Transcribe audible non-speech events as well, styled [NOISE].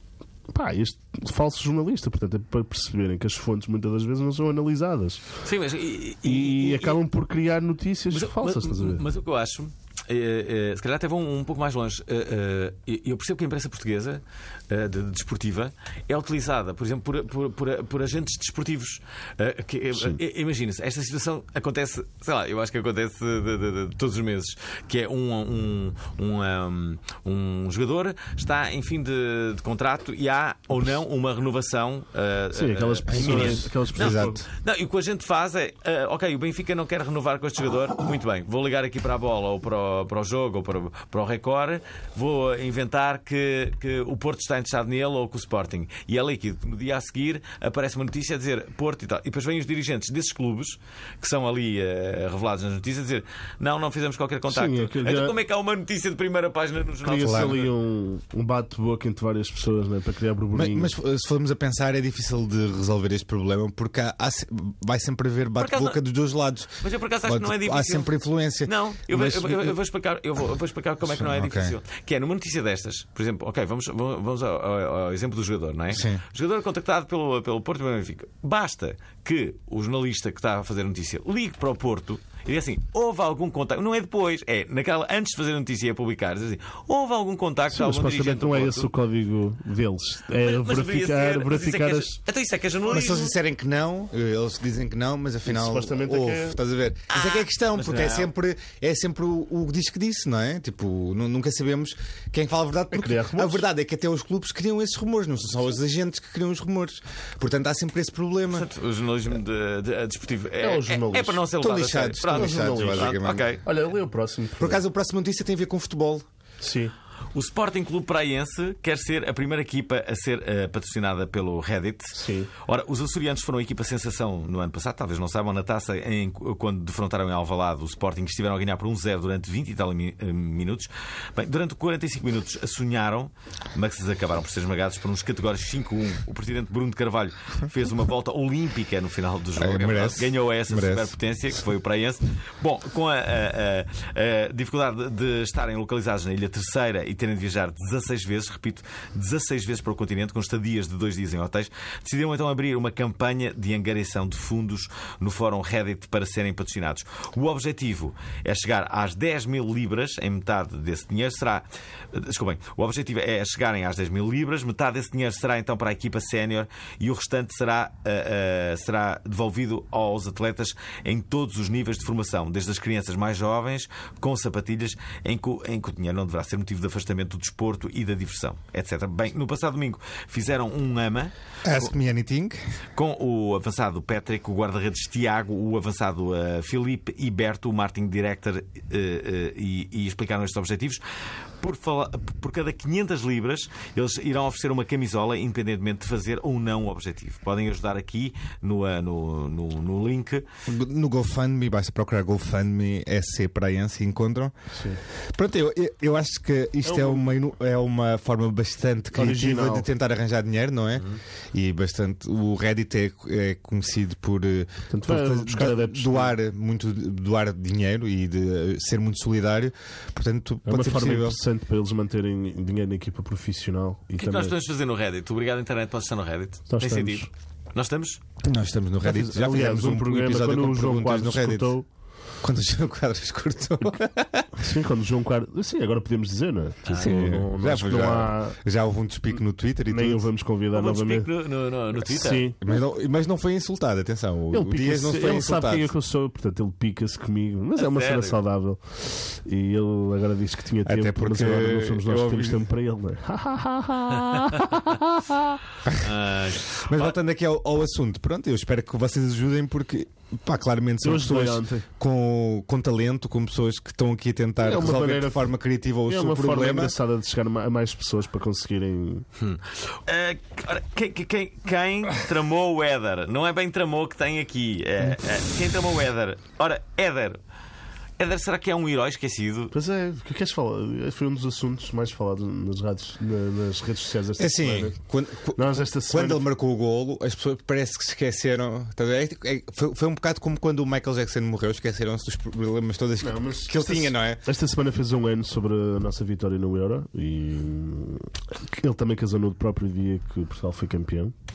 pá, este falso jornalista. Portanto, é para perceberem que as fontes muitas das vezes não são analisadas Sim, mas. E, e, acabam por criar notícias falsas, mas, estás a ver? mas o que eu acho. eh, eh, se calhar até vão um pouco mais longe. Eh, eh, eu percebo que a imprensa portuguesa, eh, de- desportiva, é utilizada, por exemplo, por, por- por- por agentes desportivos. Eh, que, eh, eh, Imagina-se, esta situação acontece, sei lá, eu acho que acontece de- de- de todos os meses, que é um, um, um, um, um jogador está em fim de, de contrato e há ou não uma renovação. eh, Sim, aquelas eh, iminente. pessoas. Aquelas Não, pessoas não, e o que a gente faz é, ah, ok, o Benfica não quer renovar com este jogador, muito bem, vou ligar aqui para a bola ou para o, para o jogo ou para, o- para o Record, vou inventar que, que o Porto está interessado nele ou que o Sporting. E é líquido. No dia a seguir aparece uma notícia a dizer Porto e tal. E depois vêm os dirigentes desses clubes que são ali ah, revelados nas notícias a dizer não, não fizemos qualquer contacto. Sim, é que- então como é que há uma notícia de primeira página no jornal? Cria-se Claro. ali um, um bate-boca entre várias pessoas né, para criar Mas, burburinho. mas, se formos a pensar, é difícil de resolver este problema porque há- há se- vai sempre haver bate-boca não- dos dois lados. Mas eu por acaso acho que não é Há difícil. sempre influência. Não, eu, vou- Mas- eu vou- eu vou explicar, eu, vou, eu vou explicar como é que não é Sim, ok. difícil. Que é numa notícia destas, por exemplo, ok, vamos, vamos ao, ao- ao exemplo do jogador, não é? Sim. O jogador contactado pelo, pelo Porto e pelo Benfica. Basta que o jornalista que está a fazer a notícia ligue para o Porto e diga assim: houve algum contacto, não é depois, é naquela, antes de fazer a notícia e a publicar, diz assim: houve algum contacto, Sim, mas algum supostamente dirigente não do é Porto? esse o código deles. É Mas- mas deveria verificar, ser, mas isso é que verificar é- as. Então isso é que é Mas se jornalismo. eles disserem que não, eles dizem que não, mas afinal. Supostamente é houve, que é- Estás a ver? Isso é que é a questão, porque é não. sempre, é sempre o, o que diz que disse, não é? Tipo, nu- nunca sabemos quem é fala a verdade, porque criar a rumores. verdade é que até os clubes criam esses rumores, não são só os agentes que criam os rumores. Portanto, há sempre esse problema. Portanto, o jornalismo de, de- desportivo é, É o jornalismo. é- é para não ser Estão levado a sério. lixados, estão Pronto. lixados, Pronto, basicamente. ok. Olha, lê o próximo. Por acaso, a próxima notícia tem a ver com futebol. Sim. O Sporting Clube Praiense quer ser a primeira equipa a ser eh, patrocinada pelo Reddit. Sim. Ora, os açorianos foram a equipa sensação no ano passado, talvez não saibam, na taça em- quando defrontaram em Alvalade o Sporting, estiveram a ganhar por 1-0 durante 20 e tal mi- eh, minutos. Bem, durante 45 minutos sonharam, mas acabaram por ser esmagados por uns categórios 5-1. O presidente Bruno de Carvalho fez uma volta olímpica no final do jogo. É, merece. Ganhou essa Merece. super potência, que foi o Praiense. Bom, com a, a- a- a dificuldade de estarem localizados na Ilha Terceira e terem de viajar 16 vezes, repito, 16 vezes para o continente, com estadias de dois dias em hotéis, decidiram então abrir uma campanha de angariação de fundos no fórum Reddit para serem patrocinados. O objetivo é chegar às 10 mil libras, em metade desse dinheiro será. Desculpem, o objetivo é chegarem às 10 mil libras, metade desse dinheiro será então para a equipa sénior e o restante será, ah, ah, será devolvido aos atletas em todos os níveis de formação, desde as crianças mais jovens, com sapatilhas, em que, o- em que o dinheiro não deverá ser motivo de afastamento do desporto e da diversão, etc. Bem, no passado domingo fizeram um AMA Ask me anything. com o avançado Patrick, o guarda-redes Tiago, o avançado eh, Filipe e Berto, o marketing director, eh, eh, e, e explicaram estes objetivos. Por, fala- por cada 500 libras, eles irão oferecer uma camisola, independentemente de fazer ou não o objetivo. Podem ajudar aqui no, eh, no, no, no link. No GoFundMe, basta procurar GoFundMe SC Praiense e encontram. É Pronto, eu, eu, eu acho que isto é uma, inu- é uma forma bastante criativa um Original. de tentar arranjar dinheiro, não é? E bastante. O Reddit é, é conhecido por, eh, Portanto, por vai faz- buscar do- adeptos. é? doar muito doar dinheiro e de eh, ser muito solidário. Portanto, É pode uma ser forma possível. interessante para eles manterem dinheiro na equipa profissional e O que é que também. nós podemos fazer no Reddit? Obrigado, internet, pode estar no Reddit. Nós Tem estamos. sentido. Nós estamos? Nós estamos no Reddit, já Aliás, fizemos um, programa episódio quando com o João perguntas no Quadros Reddit. cortou. Quando o João Quadros cortou. [LAUGHS] Sim, quando o João Quadros. Sim, agora podemos dizer, não é? Ah, Sim, não, não, já, acho foi- que não já, há. já houve um despique no Twitter e Nem tudo. o vamos convidar Vamos novamente. no, no, no, no Twitter? Sim. Mas não, mas não foi insultado, atenção. O, Ele, o Dias pica-se, não foi ele sabe insultado. quem é que eu sou, portanto ele pica-se comigo, mas é uma cena sério? saudável. E ele agora disse que tinha Até tempo, mas porque agora não somos nós eu que temos ouvi- tempo para ele, não é? Ah, Mas voltando aqui ao, ao assunto, pronto, eu espero que vocês ajudem porque, pá, claramente são Eu ajudei pessoas ontem. com, com talento, com pessoas que estão aqui a tentar É uma resolver maneira- de forma criativa [LAUGHS] o é seu uma forma problema. engraçada de chegar a mais pessoas para conseguirem. Ah, ora, quem, quem- quem- quem tramou o Éder? Não é bem tramou que tem aqui. é, é, quem tramou o Éder? Ora, Éder, É, deve- será que é um herói esquecido? Pois é, o que é que queres falar? Foi um dos assuntos mais falados nas, rádios, na- nas redes sociais esta É assim, semana. quando, cu- Nós esta quando semana. ele marcou o golo, as pessoas parece que se esqueceram. Tá a ver? É- é- Foi, foi um bocado como quando o Michael Jackson morreu, esqueceram-se dos problemas todos que, Não, mas que ele esta- tinha, não é? Esta semana fez um ano sobre a nossa vitória no Euro e hum, ele também casou no próprio dia que Portugal foi campeão.